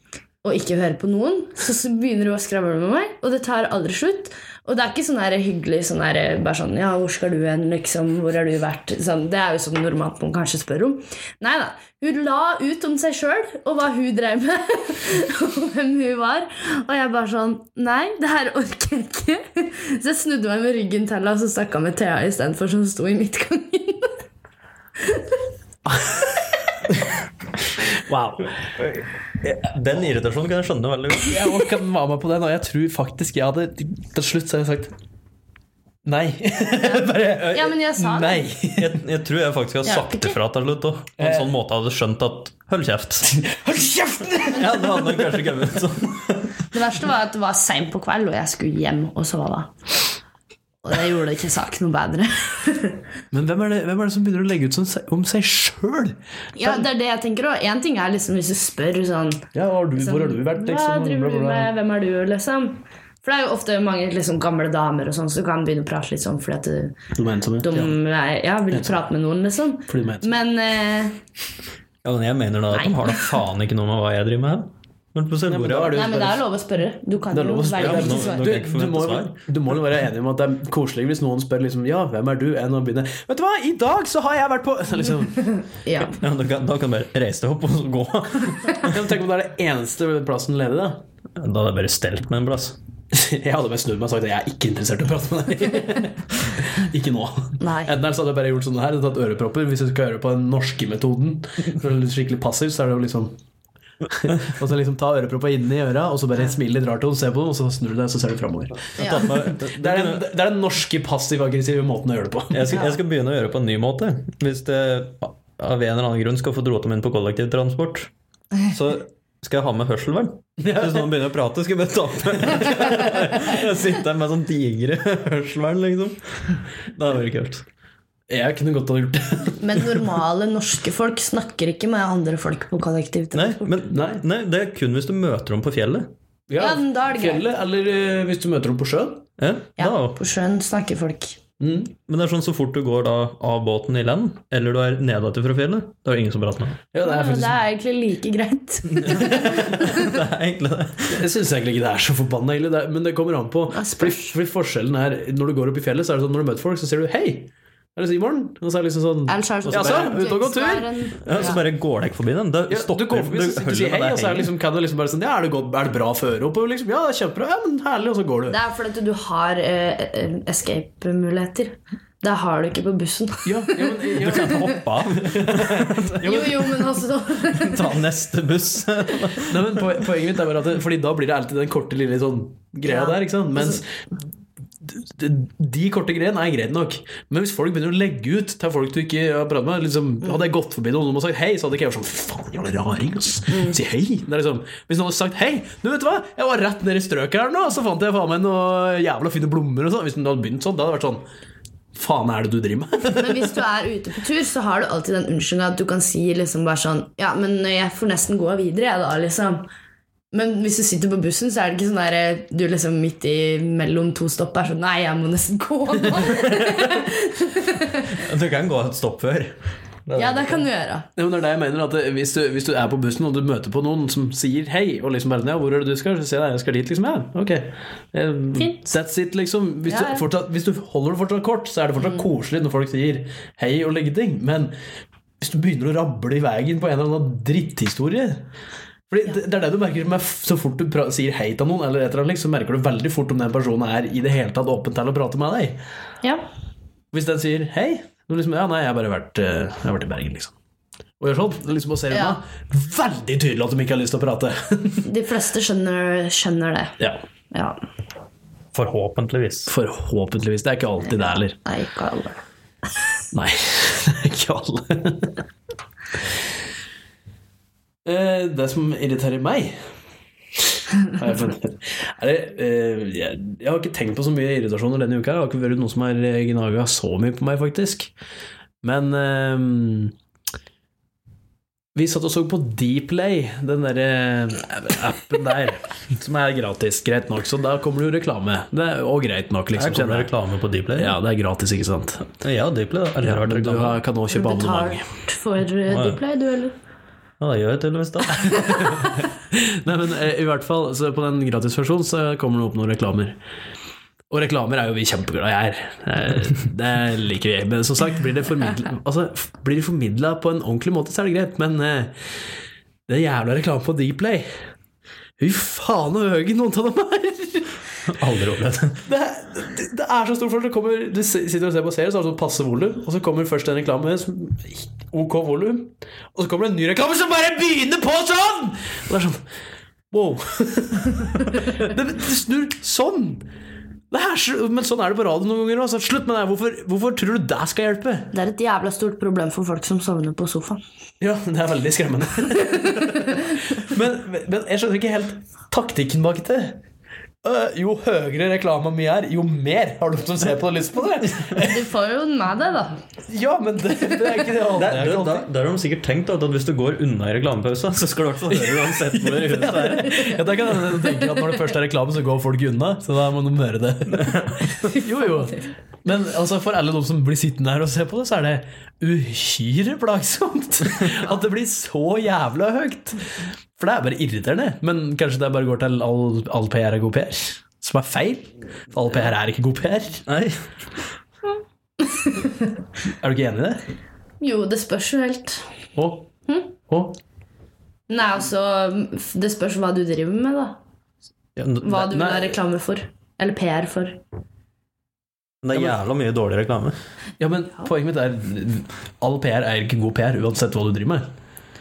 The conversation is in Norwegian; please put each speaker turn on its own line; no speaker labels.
og ikke høre på noen, så så begynner hun å skravle med meg, og det tar aldri slutt. Og det er ikke sånn her hyggelig sånn her, bare sånn Ja, hvor skal du hen? Liksom, hvor har du vært? Sånn, det er jo sånn normalt man kanskje spør om. Nei da. Hun la ut om seg sjøl og hva hun drev med, og hvem hun var. Og jeg bare sånn Nei, det her orker jeg ikke. Så jeg snudde meg med ryggen til henne og så snakka med Thea istedenfor, som sto i midtgangen.
Wow.
Den irritasjonen kan jeg skjønne veldig godt.
Jeg også kan være med på den, og jeg tror faktisk jeg hadde Til slutt så hadde jeg sagt nei. Bare
Ja, men jeg sa det.
nei.
Jeg, jeg tror jeg faktisk har
Hjelper
sagt
ikke.
ifra til slutt òg. På en
Eh.
sånn måte hadde skjønt at hold kjeft.
Hold kjeften!
Ja, det hadde kanskje kommet sånn.
Det verste var at det var seint på kveld, og jeg skulle hjem og sove. Og det gjorde ikke saken noe bedre.
Men hvem er, det, hvem er det som begynner å legge ut sånn se- om seg sjøl?
Ja, det er det jeg tenker også. En ting er liksom hvis du spør sånn
Ja, hvor har du, hvor har du vært,
Hva
liksom?
driver du med? Hvem er du? Liksom. For det er jo ofte mange liksom, gamle damer og sånn, så du kan begynne å prate litt sånn fordi at du-
De er ensomme.
de er- ja, vil prate med noen, liksom.
Fordi de er ensomme.
Men eh,
Ja, men jeg mener da at de
Nei.
har da faen ikke noe med hva jeg driver med her. Men plutselig
men
bor
da er
jeg
det
Nei, men det er lov å spørre. Du kan
Det er
jo
lov å
velge
spørre.
ikke å
nå-
svare.
nå-
Du,
ikke
du,
forvente
må,
svar.
du må jo være enig om at det er koselig hvis noen spør liksom, ja, hvem er du, enn å begynne Vet du hva, i dag så har jeg vært på Så liksom,
Ja.
ja, da, kan, da kan du bare reise deg opp og så gå.
Tenk om det er det eneste plassen ledig, da.
Da hadde jeg bare stelt med en plass.
Jeg hadde bare snudd meg og sagt at jeg er ikke interessert i å prate med deg. ikke nå.
Nei.
Enten eller så hadde jeg bare gjort sånn her, tatt ørepropper. Hvis du skal høre på den norske metoden, for å være litt skikkelig passiv, så er det jo liksom Og så liksom ta øreproppa inni øra, og så bare smile litt rart til dem, se på dem, og så snur du deg, så ser du framover.
Jeg,
Ja.
tatt meg- det,
Det er den, det er den norske passiv-aggressive måten å gjøre det på.
jeg, skal, jeg skal begynne å gjøre det på en ny måte. Hvis det av en eller annen grunn skal få drota min på kollektivtransport, så skal jeg ha med hørselvern. Hvis noen begynner å prate, skal jeg bare ta på Jeg sitter her med sånn digre hørselvern, liksom. Det hadde vært kult.
Jeg kunne godt ha gjort det.
Men normale norske folk snakker ikke med andre folk på kollektivt.
Nei, men,
Nei.
nei, det er kun hvis du møter dem på fjellet.
Ja, men da er det greit.
Fjellet, eller eh, hvis du møter dem på sjøen.
Ja,
Ja,
da.
på sjøen snakker folk.
Mm.
Men det er sånn så fort du går da av båten i land, eller du er nedetter fra fjellet, da er det ingen som prater med deg.
Ja, det
Ja,
er
men det
faktisk,
er egentlig like greit.
Det er egentlig det.
jeg syns egentlig ikke det er så forbanna ille, det er- men det kommer an på.
Ja, spørs.
Fordi, fordi forskjellen er Når du går opp i fjellet, så er det sånn når du møter folk, så sier du 'hei'. Er det så i morgen? Og så er det liksom sånn
Ellers er det
Ja, så, ut og gå tur.
Det er en-
Ja, så bare går deg ikke forbi den. Da
ja,
stopper sånn
du går forbi, så sitter du og sier
holder med
hei,
deg
og så er det
hengen.
liksom, kan du liksom bare sånn Ja, er det, godt, er det bra føre opp? Og liksom, ja, det er kjempebra. Ja, men herlig. Og så går du.
Det er fordi at du har eh, eh, escape-muligheter. Det har du ikke på bussen.
Ja, ja, men, ja,
Du kan hoppe av,
Jo, jo, men altså
ta neste buss.
Nei, men po- Poenget mitt er bare at det, Fordi da blir det alltid den korte, lille sånn greia
Ja.
der. ikke sant? Mens de, de korte greiene er greit nok. Men hvis folk begynner å legge ut til folk du ikke har pratet med liksom, Hadde jeg gått forbi noen og noen hadde sagt hei, så hadde ikke jeg vært sånn "Fy faen, jævla raring, ass. Si hei. Det er liksom, hvis noen hadde sagt hei, du vet du hva, jeg var rett nede i strøket her nå, så fant jeg faen meg noen jævla fine blomster og sånn. Hvis noen hadde begynt sånn, da hadde det vært sånn Faen er det du driver med?
Men hvis du er ute på tur, så har du alltid den unnskyldninga at du kan si liksom bare sånn Ja, men jeg får nesten gå videre, jeg, da, liksom. Men hvis du sitter på bussen, så er det ikke sånn der eh, du liksom midt i mellom to stopp er sånn Nei, jeg må nesten gå nå.
Du kan gå et stopp før.
Ja, det kan du gjøre.
Ja, men det er det jeg mener at eh, hvis du, hvis du er på bussen og du møter på noen som sier hei, og liksom bare ja, 'Hvor er det du skal?' Så sier jeg «Nei, 'Jeg skal dit', liksom. Ja, ok. Eh,
Fint.
That's it, liksom. Hvis,
Ja, Mm. ja.
Du fortsatt, hvis du holder det fortsatt kort, så er det fortsatt koselig når folk sier hei og legger ting, men hvis du begynner å rable i veien på en eller annen dritthistorie fordi det- det er det du merker som er f- Så fort du pra sier hei til noen, eller et eller annet, liksom, så merker du veldig fort om den personen er i det hele tatt åpen til å prate med deg.
Ja.
Hvis den sier hei, så liksom, ja, nei, jeg har bare vært, eh, jeg har vært i Bergen, liksom. Og gjør sånn, det er liksom å se
Ja.
unna. Veldig tydelig at de ikke har lyst til å prate.
De fleste skjønner, skjønner det.
ja,
Ja.
Forhåpentligvis.
forhåpentligvis. Det er ikke alltid det heller.
Nei, ikke alle.
Nei, det er ikke alle. Eh, Det som irriterer meg har jeg funnet- er det, eh, jeg, jeg har ikke tenkt på så mye irritasjoner denne uka. Det har ikke vært noe som har eh, gnaga så mye på meg, faktisk. Men eh, vi satt og så på Dplay, den derre appen der, som er gratis. Greit nok. Så da kommer det jo reklame. Det er, og greit nok,
Her kommer
liksom.
det
kjenner jeg.
reklame på Dplay.
Ja, det er gratis, ikke sant?
Ja, Dplay. da. Eller
Ja,
har det
men du
reklame?
har- kan også
Du
kjøpe abonnement.
betalt for eh,
ja.
Dplay, du, eller?
Ja, det gjør jeg tydeligvis da.
Nei, men eh, i hvert fall så På den gratisversjonen så kommer det opp noen reklamer. Og reklamer er jo vi kjempeglade i her. Eh, Det liker vi. Men som sagt, blir det formidla altså, f- blir det formidlet på en ordentlig måte, så er det greit. Men eh, det er jævla reklame på Dplay Fy faen så høye noen av dem er!
Aldri opplevd det.
Det, det, det er så stor forskjell. Det kommer- Du s- sitter og ser på serien, så har du sånn passe volum, og så kommer først en reklame som OK volum, og så kommer det en ny reklame som bare begynner på sånn! Og det er sånn Wow. det, det snur sånn! Det er så, men sånn er det på radio noen ganger også. Slutt med det. her. Hvorfor, hvorfor tror du det skal hjelpe?
Det er et jævla stort problem for folk som sovner på sofaen.
Ja, det er veldig skremmende. men, men jeg skjønner ikke helt taktikken bak det. Øh, jo høyere reklama mi er, jo mer har du som ser på og lyst på det.
Du får jo den med deg, da.
Ja, men det, det er ikke det alle
Der,
er ikke
da,
alltid.
der har de sikkert tenkt at at hvis du går unna i reklamepausen, så skal du i hvert fall høre uansett hvor det huset er.
Ja, det kan jeg tenke at Når det først er reklame, så går folk unna. Så da må de høre det. Jo, jo. Men altså, for alle de som blir sittende her og se på det, så er det uhyre plagsomt. At det blir så jævla høyt. For det er bare irriterende. Men kanskje det bare går til all, all PR er god PR? Som er feil. For all PR er ikke god PR.
Nei.
Er du ikke enig i det?
Jo, det spørs jo helt.
Å? Å?
Nei, altså, f- Det spørs hva du driver med, da.
Ja,
Hva
det,
du vil
Nei.
ha reklame for. Eller PR for.
det er jævla mye dårlig reklame.
Ja, men poenget mitt er all PR er ikke god PR, uansett hva du driver med.